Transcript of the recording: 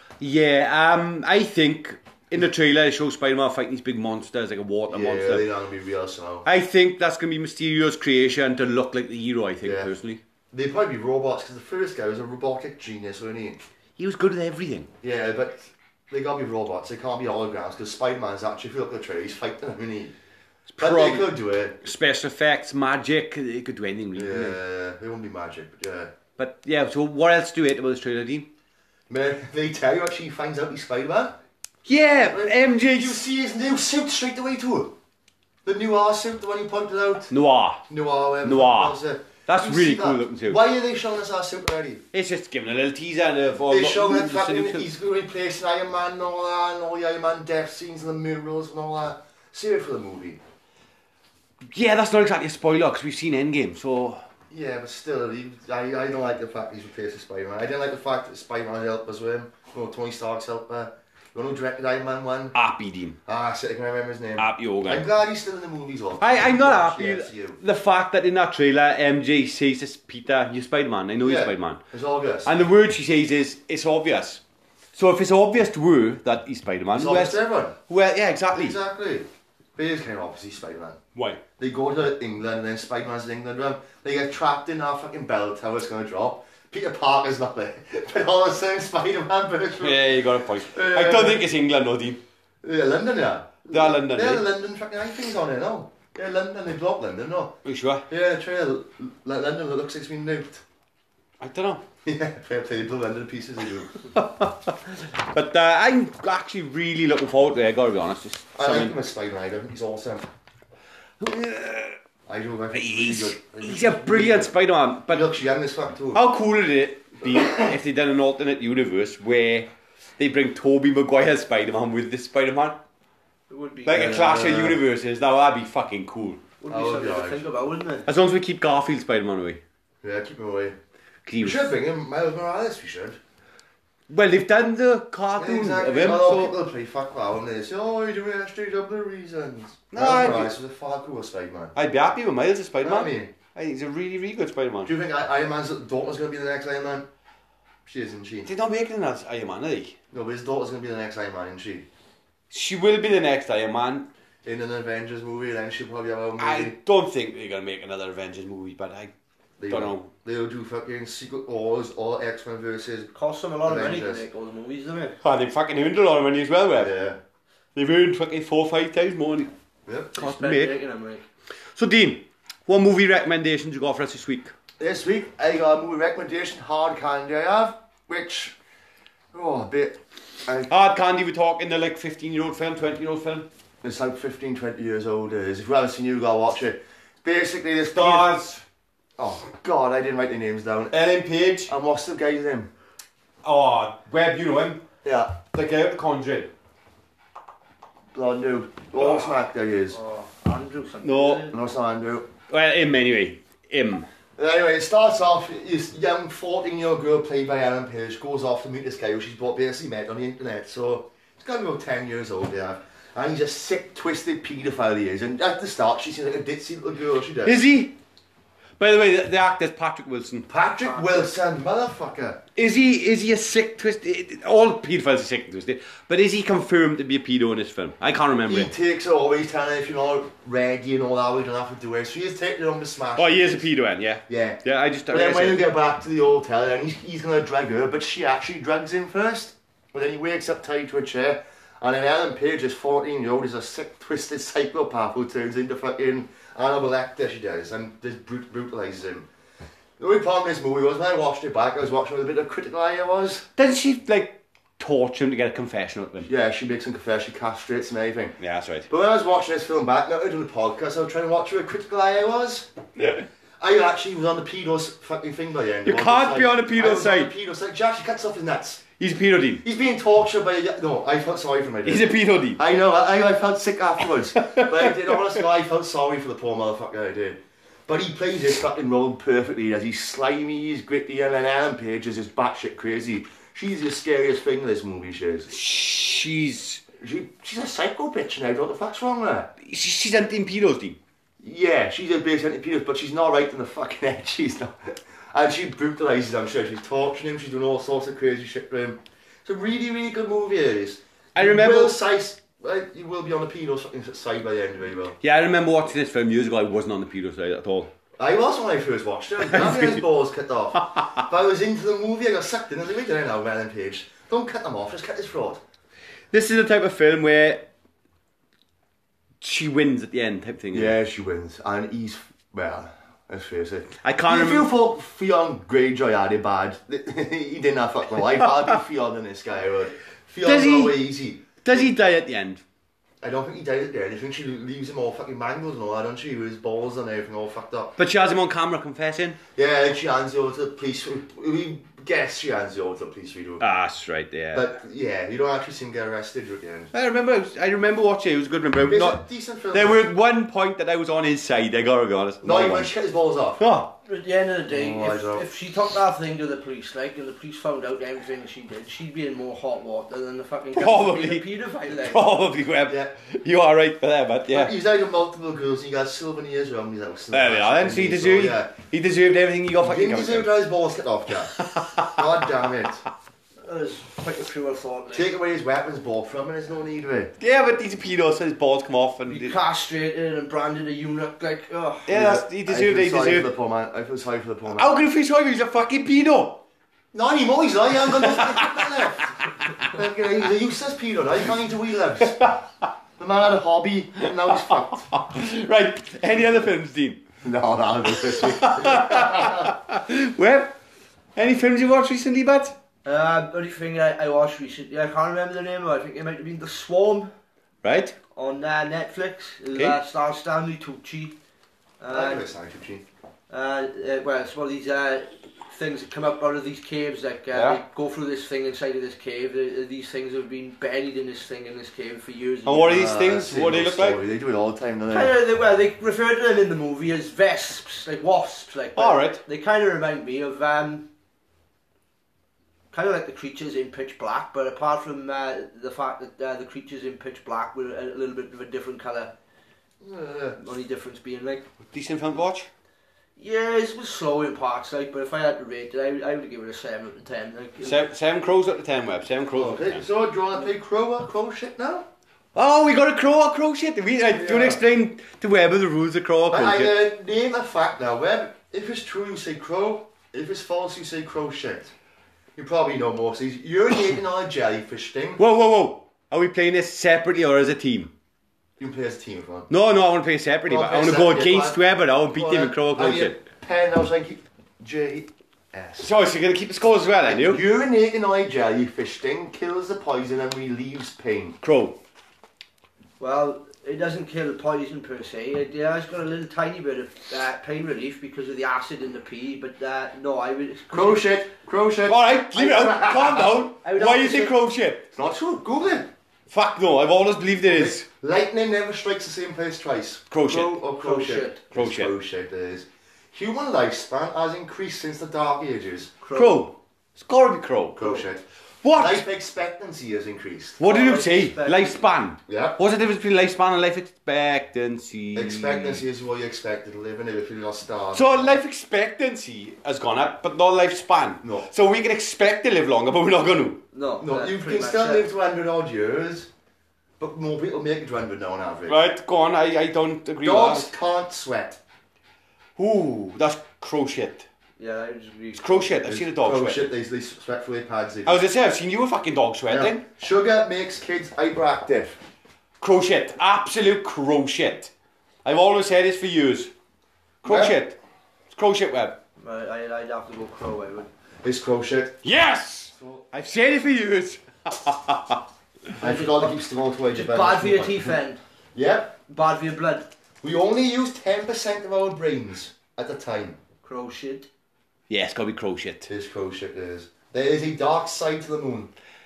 Yeah, um, I think in the trailer it shows Spider-Man fighting these big monsters like a water yeah, monster. they're not going to be real somehow. I think that's going to be Mysterio's creation to look like the hero. I think Yeah. personally, They'd probably be robots because the first guy was a robotic genius, wasn't he? he was good at everything. Yeah, but they got to be robots. They can't be holograms because Spider-Man's actually, if you look at the trailer, he's fighting them, isn't he? But prob- they could do it. Special effects, magic, it could do anything really. couldn't it? Yeah, it wouldn't be magic, but yeah. But yeah, so what else do you hate about this trailer, Dean? Man, they tell you actually he finds out he's Spider-Man. Yeah, MJ You see his new suit straight away too. The new R suit, the one you pointed out. Noir. Noir. whatever Noir. the fuck that was, uh, That's you really see cool looking too. Why are they showing us our suit already? It's just giving a little teaser of all They're the- showing the that fucking solution. he's going to replace Iron Man and all that, and all the Iron Man death scenes and the murals and all that. Save it for the movie. Yeah, that's not exactly a spoiler because we've seen Endgame. So Yeah, but still, he, I, I don't like the fact he's replacing Spider Man. I didn't like the fact that Spider Man helpers were him. No, Tony Stark's helper. You know who directed Iron Man 1? happy, Dean. Ah, shit, I can remember his name. Happy, Hogan. I'm glad he's still in the movies. though. I, I'm not Yeah, happy it's Oh, you. with the fact that in that trailer MJ says to Peter, "You're Spider-Man. I know you're Yeah, Spider-Man." It's August. And the word she says is, "It's obvious." So if it's obvious to her that he's Spider-Man, it's who August else- to everyone. well, yeah, exactly. Exactly. Basically, obviously, Spider Man. Why? They go to England and then Spider Man's in England. Right? They get trapped in that fucking bell tower, it's going to drop. Peter Parker's not there. But all the same, Spider Man version. Yeah, you got a point. I don't think it's England or the. Yeah, London, yeah. They're London, They're the eh? London fucking I things on it, no? Yeah, London, they blocked London, no? Are you sure? Yeah, trail. L- London looks like it's been nuked. I don't know. Yeah, fair play, they blew London to pieces, they do. But uh, I'm actually really looking forward to it, i got to be honest. It's I like something- him as Spider Man, I don't think he's awesome. I do, I think he's really He's, good. he's a brilliant Oh. Spider-Man, He but looks young as fuck, too. How cool would it be if they did an alternate universe where they bring Toby Maguire Spider Man with this Spider Man? It would be, Like Uh, it a clash of Yeah. universes, that would be fucking cool. would I be would something be to alright. think about, wouldn't it? As long as we keep Garfield Spider Man away. 'Cause Yeah, keep him away. he We was- should bring him Miles Morales, we should. Well, they've done the cartoon Exactly. of him, Although so. people play fuck that when they say, oh, you're doing extra job the reasons. No, No, I- Miles Morales was a far cooler Spider Man. I'd be happy with Miles as Spider I Man. mean, I think he's a really, really good Spider Man. do you think I- Iron Man's daughter's going to be the next Iron Man? She isn't, she? They're not making that Iron Man, are they? No, but his daughter's going to be the next Iron Man, isn't she? She will be the next Iron Man. In an Avengers movie, then she'll probably have a movie. I don't think they're going to make another Avengers movie, but I they don't know. They'll do fucking Secret Wars or X Men versus. Costs them a lot of money to Avengers. make all the movies, doesn't it? Oh, they fucking earned a lot of money as well, where Yeah. They've earned fucking four or five times more. than- Yep. They Cost spend make. making them, like. So, Dean, what movie recommendations you got for us this week? This week I got a movie recommendation, Hard Candy I have, which. Oh, a bit. I Hard candy, we're talking the like 15 year old film, 20 year old film. It's like 15, 20 years old. it is. If you haven't seen it, you gotta watch it. Basically, this guy. Stars, Oh, God, I didn't write the names down. Ellen Page, And what's the guy's name? oh, Webb, you know him, Yeah, the guy with the conjuring. blonde dude. Oh, smack, there he is. Oh, Andrew something. No. isn't it? No, it's not Andrew. Well, him anyway. Him. Anyway, it starts off, this young 14 year old girl played by Alan Page goes off to meet this guy who she's bought basically met on the internet. So he's got to be about 10 years old, yeah. And he's a sick, twisted paedophile, he is. And at the start, she seems like a ditzy little girl, she does. Is he? By the way, the, the actor's Patrick Wilson. Patrick Wilson, motherfucker. Is he is he a sick twist? it- All paedophiles are sick and twisted, but is he confirmed to be a pedo in this film? I can't remember He it. takes it always telling her if you're not ready and all that, we don't have to do it. So he's taking it on the smash. Oh, he is a pedo, then, yeah. Yeah. Yeah, I just But then I when said- you get back to the hotel, then he's, he's going to drag her, but she actually drags him first. But then he wakes up tied to a chair, and then Alan Page, is 14 year old, is a sick, twisted psychopath who turns into fucking Annabelle Lecter, she does, and just brut- brutalises him. The only problem with this movie was when I watched it back, I was watching with a bit of critical eye, I was. Doesn't she like torture him to get a confession out of him? Yeah, she makes him confess, she castrates him and everything. Yeah, that's right. But when I was watching this film back, not doing the podcast, I was trying to watch it with a critical eye, I was. Yeah. I actually was on the pedo's fucking thing by the end. You I was can't like- be on the pedo I was on side. the pedo side. She actually cuts off his nuts. He's a pedo, Dean. He's being tortured by a... y- No, I felt sorry for him. I did. He's a pedo, Dean. I know, I, I felt sick afterwards. but I did, honestly, I felt sorry for the poor motherfucker, I did. But he plays his fucking role perfectly as he's slimy, he's gritty, and then Alan Page is just batshit crazy. She's the scariest thing in this movie, she is. She's She, she's a psycho bitch now, what the fuck's wrong with her? she, she's anti pedos, Dean. Yeah, she's a big centipede, but she's not right in the fucking head. She's not. And she brutalises, I'm sure. She's torturing him, she's doing all sorts of crazy shit for him. It's a really, really good movie, it is. I remember- You will, size, uh, you will be on the penal fucking side by the end of it, well. Yeah, I remember watching this film years ago. I wasn't on the pedo side at all. I was when I first watched it. I had balls cut off. but I was into the movie, I got sucked in. I was like, wait a minute now, Ellen Page. Don't cut them off, just cut this fraud. This is the type of film where she wins at the end, type thing. Yeah, she wins. And he's, well, let's face it. I can't If you remember. thought Fionn Greyjoy had it bad, he didn't have fucking life. I'd be Fionn in this guy, would. Does Fionn's he- away easy. Does he die at the end? I don't think he died at the end. I think she leaves him all fucking mangled and all that, don't she? With his balls and everything all fucked up. But she has him on camera confessing. Yeah, and she hands it over to the police. We- We guess she hands it over to the police, we do. Ah, that's right. Yeah. But yeah, you don't actually see him get arrested at the end. I remember. it was- I remember watching. It It was a good remember. It's Not, a decent film. there were at one point that I was on his side. I gotta be honest. No, My he one. went to cut his balls off. Oh, At the end of the day, Oh, I don't- if, if she took that thing to the police, like, and the police found out everything she did, she'd be in more hot water than the fucking guy Probably. who's been a paedophile. Like. probably Webb. Yeah. You are right for that, but yeah. He's out with multiple girls and he got souvenirs around his house. and There we that are. Then shit, so he so, deserved. yeah. He deserved everything he got. He Fucking deserved covered. how his balls cut off, Jack. God damn it. there's quite a few I thought. Take away his weapons, bought from him, there's no need of it. Yeah, but he's a pedo, so his balls come off. and He Yeah, castrated and branded a eunuch, like, oh. that's, he deserved I it, feel he sorry for deserved the poor man. I feel sorry for the poor man. How can you feel sorry for He's a fucking pedo. No, anymore, he's not. He hasn't got nothing left. Like, he's a useless pedo now. He can't eat wee legs. The man had a hobby, and now he's fucked. Right, any other films, Dean? No, no, this week. Web? Any films you watched recently, bud? Uh, only thing I, I watched recently, I can't remember the name of it, I think it might have been The Swarm Right? on uh, Netflix. It Okay. uh, stars Stanley Tucci. Uh, uh, uh, well, it's one of these uh, things that come up out of these caves. Like uh, Yeah. they go through this thing inside of this cave. Uh, uh, These things have been buried in this thing in this cave for years. And what are years. these things? Uh, What do they look like? They do it all the time, don't Kind they? of, they, well, they refer to them in the movie as vesps, like wasps. Like but All right. They kind of remind me of um, kind of like the creatures in Pitch Black, but apart from uh, the fact that uh, the creatures in Pitch Black were a little bit of a different colour. Only difference being like. Decent film to watch? Yeah, it was slow in parts, like, but if I had to rate it, I, would- I would give it a 7 out of 10. Like, Seven, seven crows out of ten, Web. Seven crows out of Okay, ten. so do you want to play crow, uh, crow shit now? Oh, we got a crow or crow shit. We, uh, Do you want to Yeah. explain to Web the rules of crow or crow shit? I uh, name a fact now, Web. If it's true, you say crow. If it's false, you say crow shit. You probably know most of these. You're naming on a jellyfish thing. Whoa, whoa, whoa. Are we playing this separately or as a team? You can play as a team if you want. No, no, I want to play separately. Well, but I want to play go separately, against fine. Oh, Webber. I want to beat him in crow or crow I need a shit. Pen, I was like, J E S. So, so you're going to keep the score as well, then, you? Urinating eye jellyfish thing kills the poison and relieves pain. Crow. well, it doesn't kill poison per se. It yeah, it's got a little tiny bit of uh, pain relief because of the acid in the pee, but uh, no, I would. Crow shit, crow shit. All right, leave it out. Calm I down. would Why have you to say say- crow shit? It's not true, Google it. Fuck no, I've always believed it is. Lightning never strikes the same place twice. Crow shit. Crow oh, or crow, Crow shit. shit. Crow It's shit. Crow shit it is. Human lifespan has increased since the dark ages. Crow. It's got to be crow. Crow shit. What? Life expectancy has increased. What did you Life say? expectancy. Lifespan. Yeah. What's the difference between lifespan and life expectancy? Expectancy is what you expected to live in if you're not starving. So life expectancy has gone up, but not lifespan. No. So we can expect to live longer, but we're not going to. No, No, that's you pretty can much still it. live to 100 odd years, but more people make it to 100 now on average. Right, go on. I, I don't agree Dogs with can't sweat. that. Ooh, that's crow shit. Yeah, I would agree. It's crow shit. I've seen a dog Crow sweat. shit, they, they sweat through their pads. They I was gonna say I've seen you a fucking dog eh? sweating. Yeah. Sugar makes kids hyperactive. Crow shit. Absolute crow shit. I've always said this for years. Crow Web? shit. It's crow shit web. I, I, I'd have to go crow, I would. It's crow shit. Yes! I've said it for years. I forgot to keep score to age Just bad for your teeth end, Yep. bad for your blood. We only use 10% of our brains at the time. Crow shit, Yeah, it's gotta be crow shit. This crow shit is. There is a dark side to the moon.